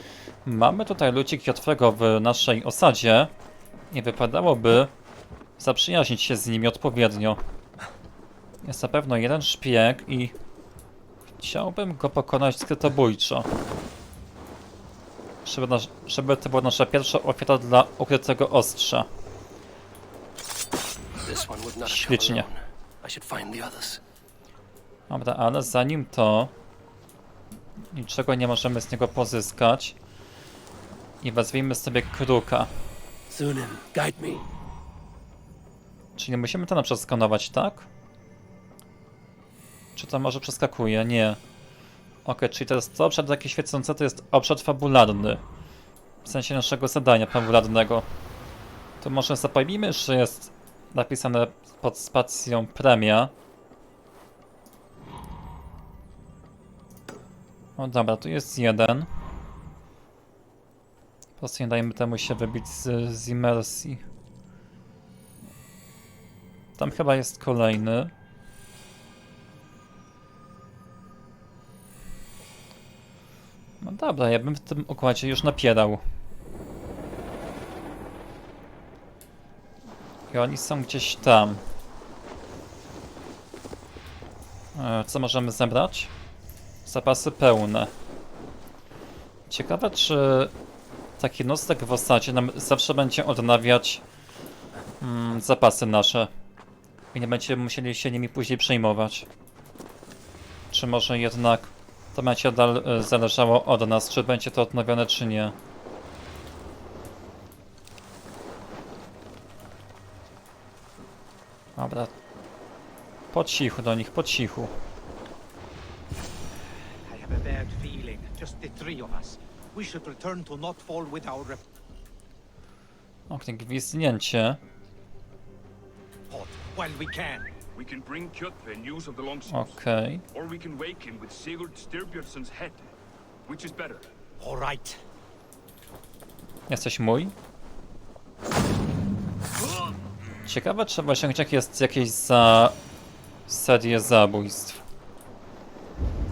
Mamy tutaj ludzi Kjotwego w naszej osadzie i wypadałoby zaprzyjaźnić się z nimi odpowiednio. Jest na pewno jeden szpieg i chciałbym go pokonać skrytobójczo. Żeby, nasz, żeby to była nasza pierwsza ofiara dla ukrytego ostrza. This I should find the others. Dobra, ale zanim to niczego nie możemy z niego pozyskać i wezwijmy sobie kruka. Sunan, guide me. Czyli musimy to na przykład skanować, tak? Czy to może przeskakuje? Nie. Ok, czyli jest to obszar taki świecący, to jest obszar fabularny. W sensie naszego zadania fabularnego. To może zapomnijmy, że jest napisane pod spacją premia. O dobra, tu jest jeden. Po prostu nie dajmy temu się wybić z, z imersji. Tam chyba jest kolejny. No dobra, ja bym w tym układzie już napierał. Oni są gdzieś tam. E, Co możemy zebrać? Zapasy pełne. Ciekawe, czy taki nosek w osadzie nam zawsze będzie odnawiać mm, zapasy nasze. I nie będziemy musieli się nimi później przejmować. Czy może jednak to będzie nadal e, zależało od nas, czy będzie to odnowione, czy nie. Dobra. Po cichu do nich, po cichu. I have a bad feeling. Just the three of us. We should return to Notfall with our report. Okej, gwizdnięcie. while we can. We can bring Kjotve news of the longships, Okej. or we can wake him with Sigurd Styrbjörnsson's head. Which is better? All right. Jesteś mój? Ciekawe, czy osiągnięciach jest jakieś za serię zabójstw.